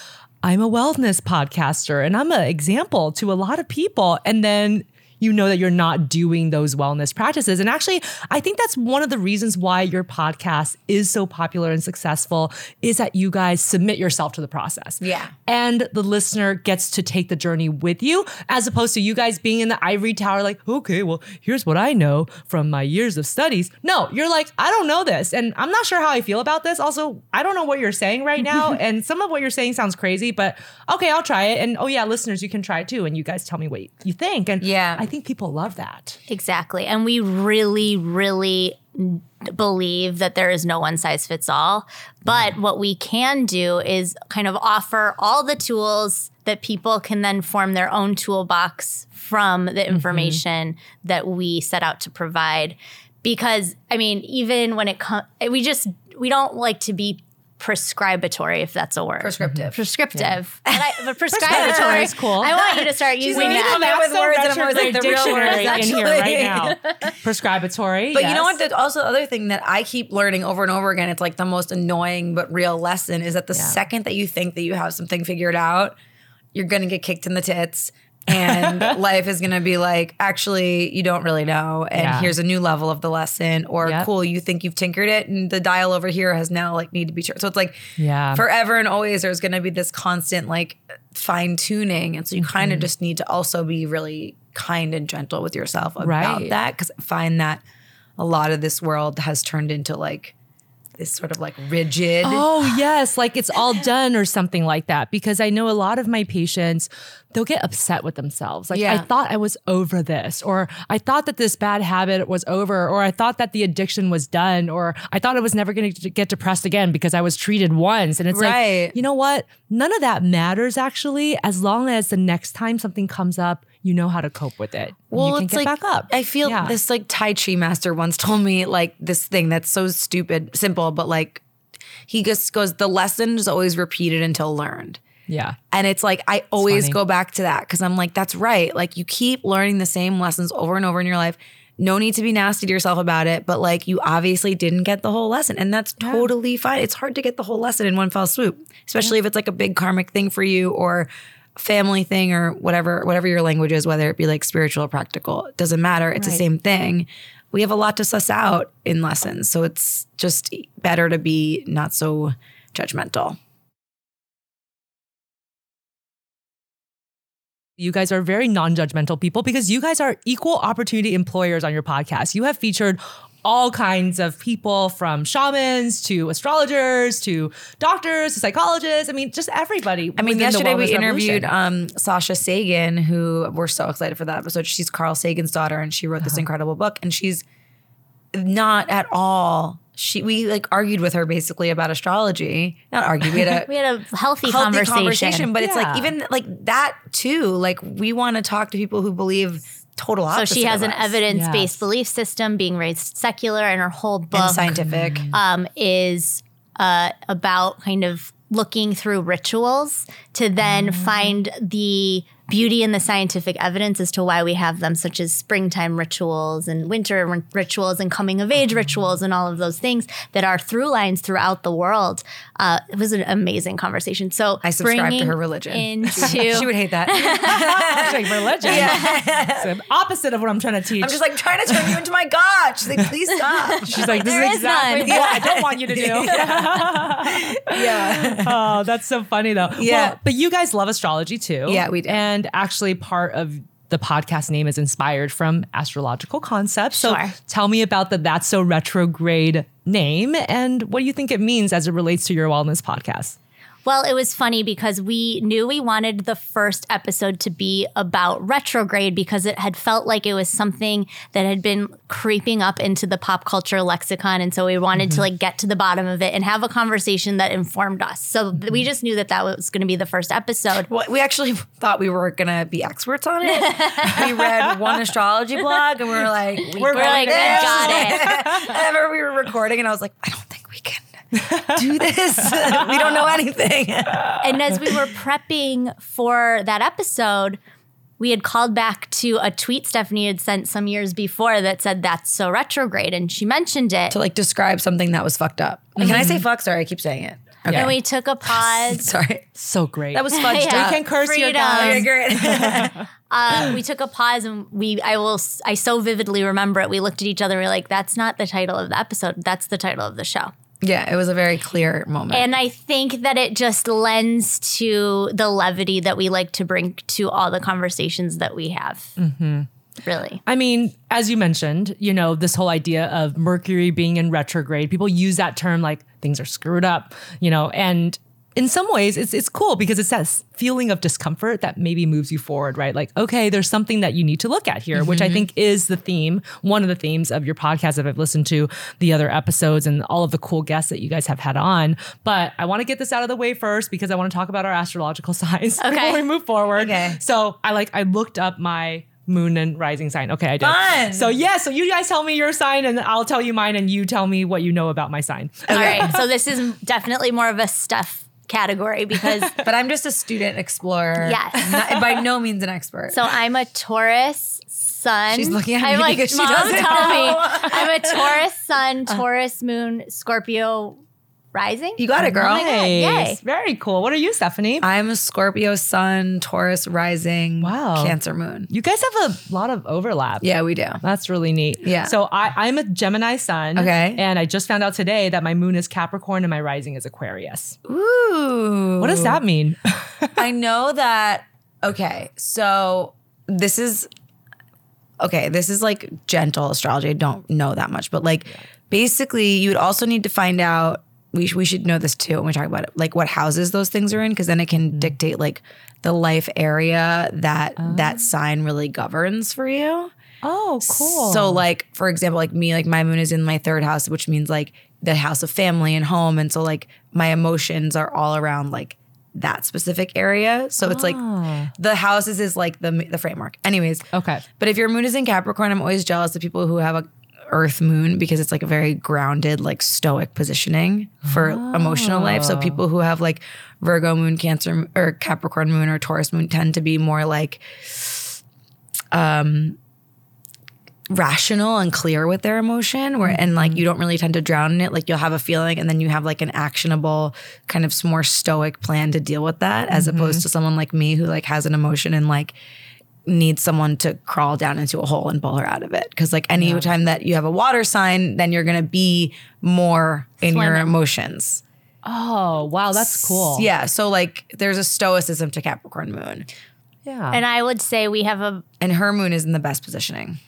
I'm a wellness podcaster and I'm an example to a lot of people and then you know that you're not doing those wellness practices. And actually, I think that's one of the reasons why your podcast is so popular and successful is that you guys submit yourself to the process. Yeah. And the listener gets to take the journey with you, as opposed to you guys being in the ivory tower, like, okay, well, here's what I know from my years of studies. No, you're like, I don't know this. And I'm not sure how I feel about this. Also, I don't know what you're saying right now. and some of what you're saying sounds crazy, but okay, I'll try it. And oh, yeah, listeners, you can try it too. And you guys tell me what you think. And Yeah. I think people love that. Exactly. And we really, really believe that there is no one size fits all. But what we can do is kind of offer all the tools that people can then form their own toolbox from the Mm-hmm. information that we set out to provide. Because, I mean, even when it comes, we just, we don't like to be prescribatory, if that's a word. Prescriptive. Mm-hmm. prescriptive. And I, but Prescriptive prescriptive is cool. I want you to start She's using like, that. "Come back with words and I'm always like, the real dictionary words, in here actually. right now. Prescribatory. But you know yes. what? The, also, the other thing that I keep learning over and over again, it's like the most annoying but real lesson is that the second that you think that you have something figured out, you're going to get kicked in the tits and life is going to be like, actually, you don't really know. And Yeah. here's a new level of the lesson. Or Yep. cool, you think you've tinkered it and the dial over here has now like need to be turned. So it's like Yeah. forever and always there's going to be this constant like fine tuning. And so you kind of just need to also be really kind and gentle with yourself about Right. that. Cause I find that a lot of this world has turned into like this sort of like rigid. Oh, yes. Like it's all done or something like that. Because I know a lot of my patients, they'll get upset with themselves. Like, I Yeah. thought I was over this, or I thought that this bad habit was over, or I thought that the addiction was done, or I thought I was never going to get depressed again because I was treated once. And it's Right. like, you know what? None of that matters actually, as long as the next time something comes up, you know how to cope with it. you can get like back up. I feel Yeah. this like Tai Chi master once told me like this thing that's so stupid, simple, but like he just goes, the lesson is always repeated until learned. Yeah. And it's like I always funny. go back to that because I'm like, that's right. Like you keep learning the same lessons over and over in your life. No need to be nasty to yourself about it, but like you obviously didn't get the whole lesson, and that's totally fine. It's hard to get the whole lesson in one fell swoop, especially if it's like a big karmic thing for you or family thing or whatever whatever your language is, whether it be like spiritual or practical. It doesn't matter. It's the same thing. We have a lot to suss out in lessons, so it's just better to be not so judgmental. You guys are very non judgmental people because you guys are equal opportunity employers on your podcast. You have featured all kinds of people from shamans to astrologers to doctors to psychologists. I mean, just everybody. I within mean, the yesterday we wellness interviewed revolution. um, Sasha Sagan, who we're so excited for that episode. She's Carl Sagan's daughter, and she wrote this incredible book. And she's not at all. She we like argued with her basically about astrology. Not argued. We had a We had a healthy, healthy conversation. but it's like Yeah. even like that too. Like we want to talk to people who believe total so opposite. she has of an us. evidence-based Yes. belief system, being raised secular, and her whole and book scientific. um, is uh, about kind of looking through rituals to then Mm. find the beauty in the scientific evidence as to why we have them, such as springtime rituals and winter r- rituals and coming of Mm-hmm. age rituals and all of those things that are through lines throughout the world. Uh, it was an amazing conversation. So I subscribe to bringing her religion. Into she would hate that. It's like religion. It's the opposite of what I'm trying to teach. I'm just like trying to turn you into my God. She's like, please stop. She's like, this There is is exactly none. what I don't want you to do. yeah. oh, that's so funny though. Yeah. Well, but you guys love astrology too. Yeah, we do. And actually, part of the podcast name is inspired from astrological concepts. Sure. So tell me about the That's So Retrograde name and what do you think it means as it relates to your wellness podcast? Well, it was funny because we knew we wanted the first episode to be about retrograde because it had felt like it was something that had been creeping up into the pop culture lexicon. And so we wanted to like get to the bottom of it and have a conversation that informed us. So th- we just knew that that was going to be the first episode. Well, we actually thought we were gonna be experts on it. we read one astrology blog and we were like, we We're We're like, we Yeah. got it. I remember we were recording and I was like, I don't think we can do this. we don't know anything. and as we were prepping for that episode, we had called back to a tweet Stephanie had sent some years before that said, That's so retrograde. And she mentioned it. To like describe something that was fucked up. Like, Can I say fuck? Sorry, I keep saying it. Okay. And we took a pause. Sorry. So great. That was fudged Yeah. up. You can curse your Freedom. guys. Okay, great. Uh, we took a pause and we, I will, s- I so vividly remember it. We looked at each other and we were like, that's not the title of the episode. That's the title of the show. yeah, it was a very clear moment. And I think that it just lends to the levity that we like to bring to all the conversations that we have. Mm-hmm. Really. I mean, as you mentioned, you know, this whole idea of Mercury being in retrograde, people use that term like things are screwed up, you know, and in some ways it's it's cool because it's that s- feeling of discomfort that maybe moves you forward, right? Like, okay, there's something that you need to look at here, which I think is the theme, one of the themes of your podcast that I've listened to the other episodes and all of the cool guests that you guys have had on. But I want to get this out of the way first because I want to talk about our astrological signs before Okay. we move forward. Okay. So I like I looked up my moon and rising sign. Okay, I did. Fun. So yeah, so you guys tell me your sign and I'll tell you mine and you tell me what you know about my sign. Oh All right. So this is definitely more of a stuff category because but I'm just a student explorer. Yes. Not- by no means an expert. So I'm a Taurus sun. She's looking at I'm me like, because she Mom, doesn't tell know." me. I'm a Taurus sun, Taurus moon, Scorpio rising. You got it, girl. Nice. Yay. Very cool. What are you, Stephanie? I'm a Scorpio sun, Taurus rising, Wow. Cancer moon. you guys have a lot of overlap. Yeah, we do. That's really neat. Yeah. So I, I'm a Gemini sun. Okay. And I just found out today that my moon is Capricorn and my rising is Aquarius. Ooh. What does that mean? I know that. Okay, so this is okay. This is like gentle astrology. I don't know that much, but like basically, you would also need to find out. We sh- we should know this too when we talk about it, like what houses those things are in, because then it can dictate like the life area that that sign really governs for you. oh, So like for example, like me, like my moon is in my third house, which means like the house of family and home. And so like my emotions are all around like that specific area. So it's like the houses is like the the framework. Anyways, Okay. but if your moon is in Capricorn, I'm always jealous of people who have a Earth moon because it's like a very grounded, like stoic positioning for emotional life. So people who have like Virgo moon, Cancer or Capricorn moon or Taurus moon tend to be more like um rational and clear with their emotion where and like you don't really tend to drown in it like you'll have a feeling and then you have like an actionable kind of s- more stoic plan to deal with that as opposed to someone like me who like has an emotion and like needs someone to crawl down into a hole and pull her out of it. Cause like any time that you have a water sign, then you're gonna be more in your Swimming. emotions. Oh, wow. That's cool. Yeah. So like there's a stoicism to Capricorn moon. Yeah. And I would say we have a And her moon is in the best positioning.